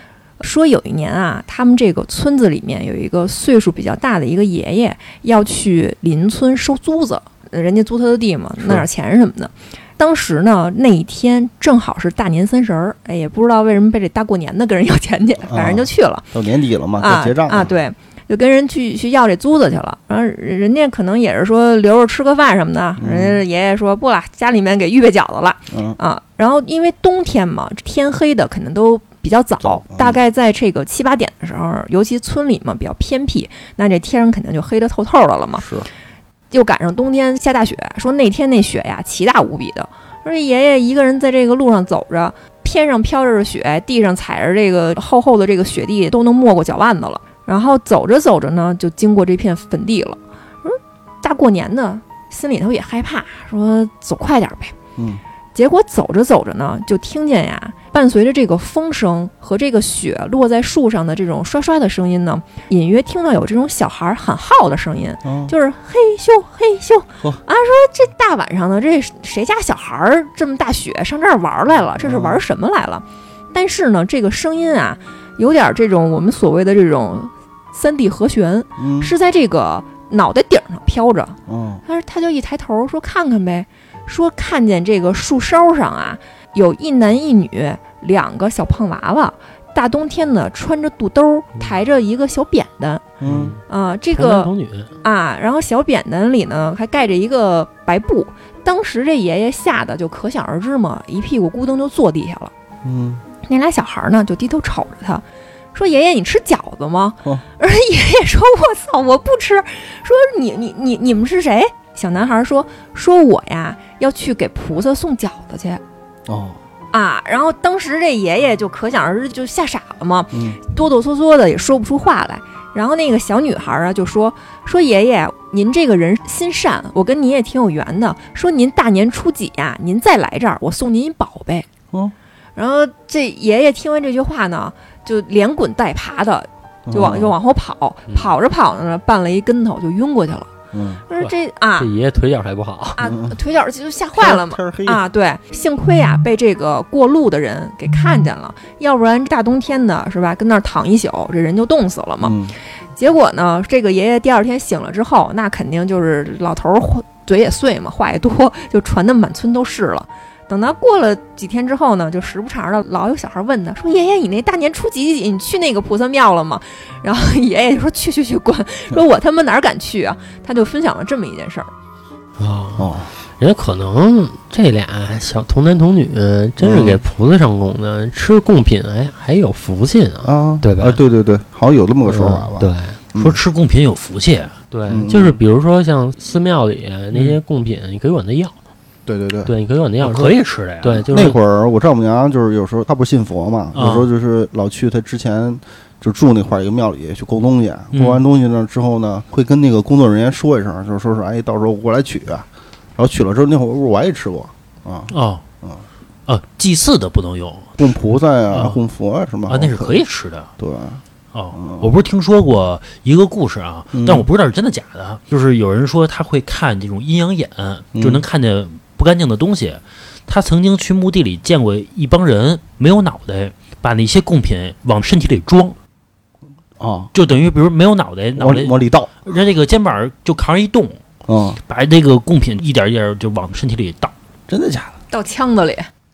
说有一年啊，他们这个村子里面有一个岁数比较大的一个爷爷要去邻村收租子，呃人家租他的地嘛，弄点钱什么的。当时呢，那一天正好是大年三十儿，哎，也不知道为什么被这大过年的跟人要钱去，反正就去了。到年底了嘛，啊啊该结账了啊，，对，就跟人去去要这租子去了。然后人人家可能也是说留着吃个饭什么的，嗯人家爷爷说不了，家里面给预备饺子了嗯啊。然后因为冬天嘛，天黑的可能都。比较早早嗯，大概在这个七八点的时候，尤其村里嘛比较偏僻，那这天肯定就黑得透透的了嘛。是又赶上冬天下大雪，说那天那雪呀奇大无比的，说这爷爷一个人在这个路上走着，天上飘着雪，地上踩着这个厚厚的这个雪地，都能没过脚腕子了。然后走着走着呢，就经过这片坟地了。说大过年的，心里头也害怕，说走快点呗。嗯，结果走着走着呢，就听见呀，伴随着这个风声和这个雪落在树上的这种刷刷的声音呢，隐约听到有这种小孩喊号的声音。啊就是嘿咻嘿咻嚯啊！说这大晚上的，这谁家小孩儿这么大雪上这儿玩儿来了？这是玩儿什么来了？但是呢，这个声音啊，有点儿这种我们所谓的这种三 D 和弦，嗯是在这个脑袋顶上飘着。嗯他说他就一抬头说看看呗，说看见这个树梢上啊，有一男一女两个小胖娃娃，大冬天的穿着肚兜儿，抬着一个小扁担嗯啊、这童个男童女，啊，然后小扁担里呢还盖着一个白布。当时这爷爷吓得就可想而知嘛，一屁股咕咚就坐地下了。嗯那俩小孩儿呢就低头瞅着他，说：“爷爷，你吃饺子吗？”哦而爷爷说：“我操，我不吃。”说你你你你们是谁？小男孩说：“说我呀要去给菩萨送饺子去哦啊。”然后当时这爷爷就可想而知，就吓傻了嘛。嗯哆哆嗦嗦的也说不出话来。然后那个小女孩啊就说：“说爷爷，您这个人心善，我跟您也挺有缘的。说您大年初几呀、您再来这儿，我送您一宝贝。”哦，然后这爷爷听完这句话呢，就连滚带爬的就往就往后跑，嗯跑着跑着呢，绊了一跟头就晕过去了。嗯说这啊这爷爷腿脚还不好，啊嗯，腿脚就吓坏了嘛。天儿黑啊，对，幸亏呀、被这个过路的人给看见了，要不然大冬天的是吧，跟那儿躺一宿，这人就冻死了嘛。嗯结果呢，这个爷爷第二天醒了之后，那肯定就是老头儿话嘴也碎嘛，话也多，就传的满村都是了。等到过了几天之后呢，就时不常的老有小孩问他说：“爷爷，你那大年初几几你去那个菩萨庙了吗？”然后 爷爷就说：“去去去，滚！说我他妈哪儿敢去啊！”他就分享了这么一件事儿。啊，哦人家可能这俩小童男童女真是嗯给菩萨上供的，吃贡品还还有福气呢，啊对吧啊对对对，好像有这么个说法吧？嗯对嗯说吃贡品有福气，对、嗯就是比如说像寺庙里那些贡品，你可以管他要，对对对。对，你可以管他要，可以吃的呀。说，对，就是啊那会儿我丈母娘就是有时候她不信佛嘛，啊有时候就是老去她之前就住那块儿一个庙里去供东西，嗯供完东西呢之后呢，会跟那个工作人员说一声，就是说是哎，到时候我来取啊。然后取了之后，那会儿我也吃过啊，哦嗯，啊，祭祀的不能用供菩萨呀、啊供佛啊什么啊，那是可以吃的。对，哦，我不是听说过一个故事啊，嗯但我不知道是真的假的。就是有人说他会看这种阴阳眼，就能看见不干净的东西。他曾经去墓地里见过一帮人没有脑袋，把那些贡品往身体里装，啊，哦就等于比如没有脑袋，脑往袋往里倒人家这个肩膀就扛着一洞，嗯，把那个贡品一点一点就往身体里倒。真的假到腔子里，